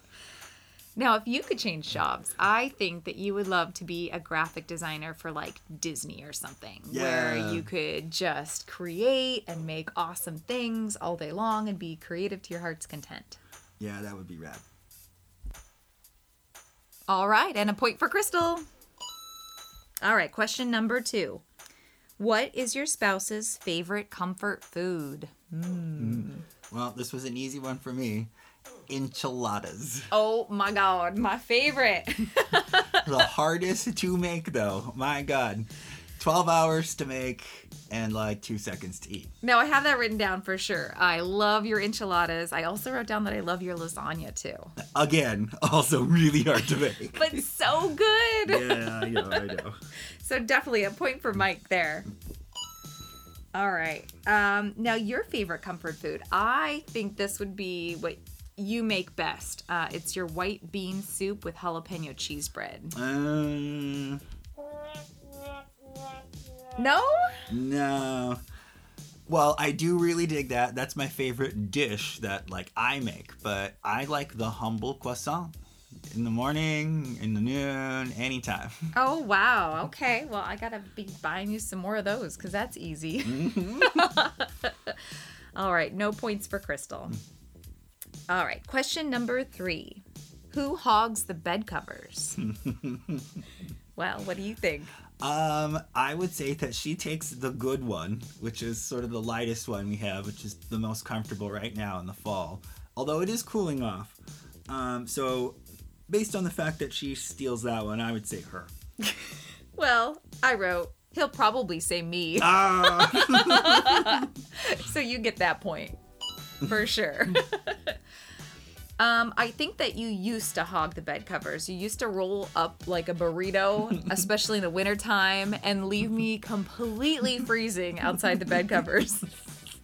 now, if you could change jobs, I think that you would love to be a graphic designer for like Disney or something, Yeah. where you could just create and make awesome things all day long and be creative to your heart's content. Yeah, that would be rad. All right, and a point for Crystal. All right, question number two. What is your spouse's favorite comfort food? Well, this was an easy one for me. Enchiladas. Oh my God, my favorite. the hardest to make, though. My God. 12 hours to make and like two seconds to eat. no, I have that written down for sure. I love your enchiladas. I also wrote down that I love your lasagna too. Again, also really hard to make. But so good. yeah, I know, I know. So definitely a point for Mike there. All right. Um, now your favorite comfort food. I think this would be what you make best. Uh, it's your white bean soup with jalapeno cheese bread. Um, No? no. Well, I do really dig that. That's my favorite dish that like I make, but I like the humble croissant in the morning, in the noon, anytime. Oh wow. Okay. Well, I gotta be buying you some more of those because that's easy. All right. No points for Crystal. All right. Question number three. Who hogs the bed covers? well, what do you think? Um, I would say that she takes the good one, which is sort of the lightest one we have, which is the most comfortable right now in the fall. Although it is cooling off. Um, so based on the fact that she steals that one, I would say her. Well, I wrote, he'll probably say me. Ah, so you get that point for sure. um, I think that you used to hog the bed covers. You used to roll up like a burrito, especially in the wintertime, and leave me completely freezing outside the bed covers.